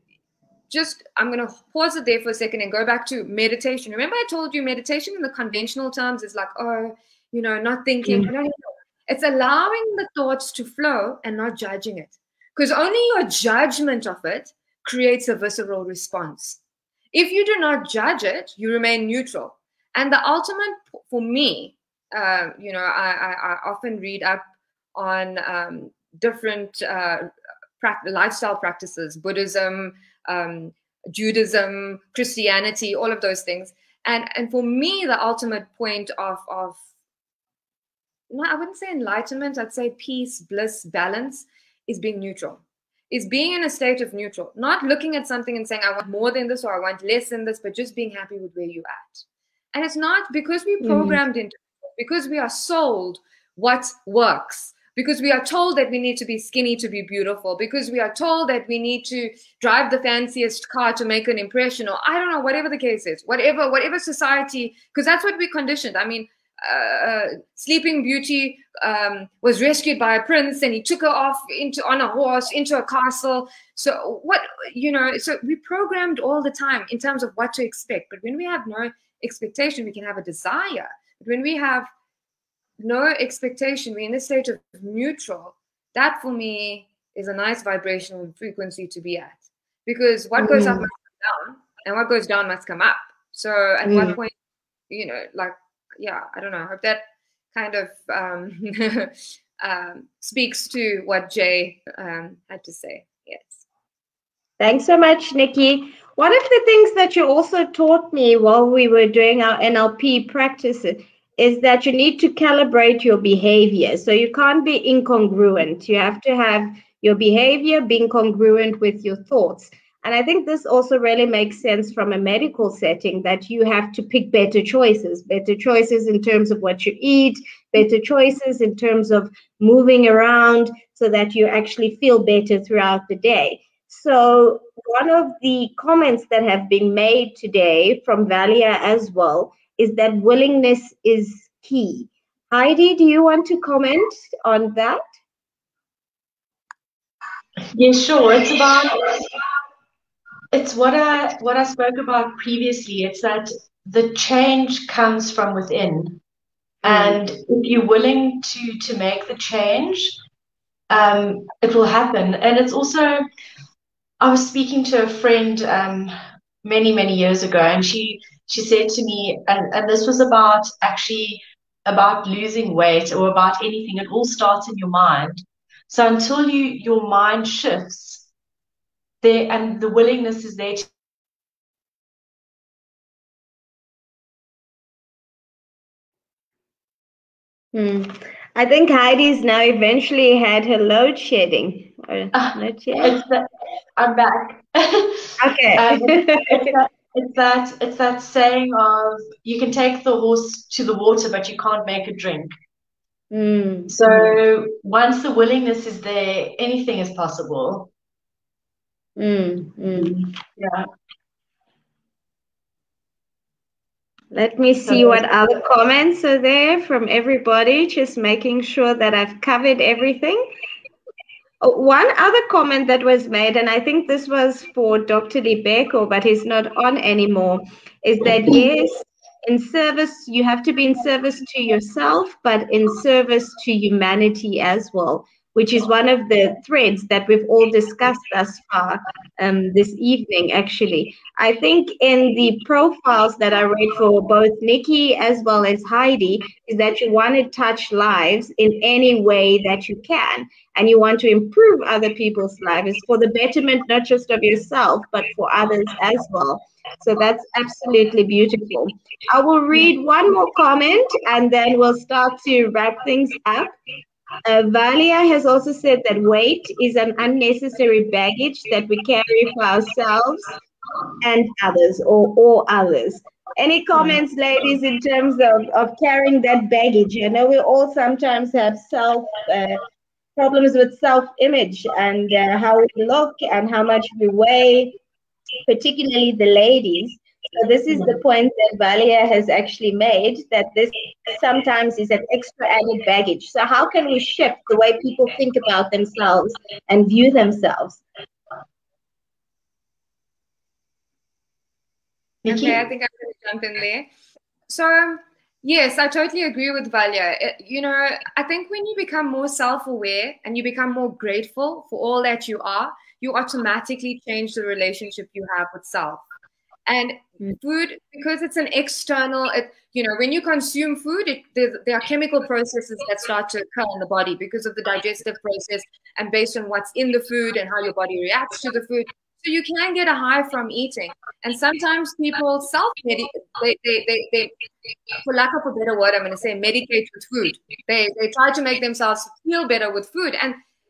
just I'm going to pause it there for a second and go back to meditation. Remember, I told you meditation in the conventional terms is like, oh, you know, not thinking. Mm. No, no, no. It's allowing the thoughts to flow and not judging it. Because only your judgment of it creates a visceral response. If you do not judge it, you remain neutral. And the ultimate for me, uh, you know, I, I, I, often read up on um, different uh, lifestyle practices, Buddhism, um, Judaism, Christianity, all of those things. And and for me, the ultimate point of of no, I wouldn't say enlightenment, I'd say peace, bliss, balance is being neutral. Is being in a state of neutral, not looking at something and saying, I want more than this or I want less than this, but just being happy with where you're at. And it's not because we're mm-hmm. programmed mm-hmm. into because we are sold what works because we are told that we need to be skinny to be beautiful, because we are told that we need to drive the fanciest car to make an impression, or I don't know, whatever the case is, whatever, whatever society, because that's what we conditioned. I mean, uh, Sleeping Beauty um, was rescued by a prince, and he took her off into on a horse into a castle. So what you know, so we programmed all the time in terms of what to expect. But when we have no expectation, we can have a desire. But when we have no expectation, we're in a state of neutral. That for me is a nice vibrational frequency to be at. Because what mm. goes up mm. must come down, and what goes down must come up. So at mm. what point, you know, like, yeah, I don't know. I hope that kind of um, um, speaks to what Jay um, had to say. Yes. Thanks so much, Nikki. One of the things that you also taught me while we were doing our NLP practices is that you need to calibrate your behavior. So you can't be incongruent. You have to have your behavior being congruent with your thoughts. And I think this also really makes sense from a medical setting that you have to pick better choices, better choices in terms of what you eat, better choices in terms of moving around so that you actually feel better throughout the day. So, one of the comments that have been made today from Valia as well is that willingness is key. Heidi, do you want to comment on that? Yeah, sure. It's about it's what I what I spoke about previously. It's that the change comes from within. And if you're willing to to make the change, um, it will happen. And it's also, I was speaking to a friend um, many many years ago, and she she said to me, and, and this was about actually about losing weight or about anything. It all starts in your mind. So until you your mind shifts, there and the willingness is there to Hmm. I think Heidi's now eventually had her load shedding. Or uh, not yet. The, I'm back. Okay. um, it's, it's that it's that saying of you can take the horse to the water, but you can't make it drink. Mm. So once the willingness is there, anything is possible. Mm. Mm. Yeah. Let me see what other comments are there from everybody, just making sure that I've covered everything. One other comment that was made, and I think this was for Dr. Lebeko, but he's not on anymore, is that yes, in service, you have to be in service to yourself, but in service to humanity as well which is one of the threads that we've all discussed thus far um, this evening, actually. I think in the profiles that I read for both Nikki as well as Heidi, is that you want to touch lives in any way that you can. And you want to improve other people's lives for the betterment, not just of yourself, but for others as well. So that's absolutely beautiful. I will read one more comment and then we'll start to wrap things up. Uh, Valia has also said that weight is an unnecessary baggage that we carry for ourselves and others or, or others. Any comments, ladies, in terms of, of carrying that baggage? I know we all sometimes have self uh, problems with self image and uh, how we look and how much we weigh, particularly the ladies. So this is the point that Valia has actually made that this sometimes is an extra added baggage. So how can we shift the way people think about themselves and view themselves? Okay, I think I'm going to jump in there. So um, yes, I totally agree with Valia. It, you know, I think when you become more self-aware and you become more grateful for all that you are, you automatically change the relationship you have with self. And mm. food, because it's an external, it, you know, when you consume food, it, there, there are chemical processes that start to occur in the body because of the digestive process and based on what's in the food and how your body reacts to the food. So you can get a high from eating. And sometimes people self medicate, they, they, they, they, for lack of a better word, I'm going to say medicate with food. They, they try to make themselves feel better with food. And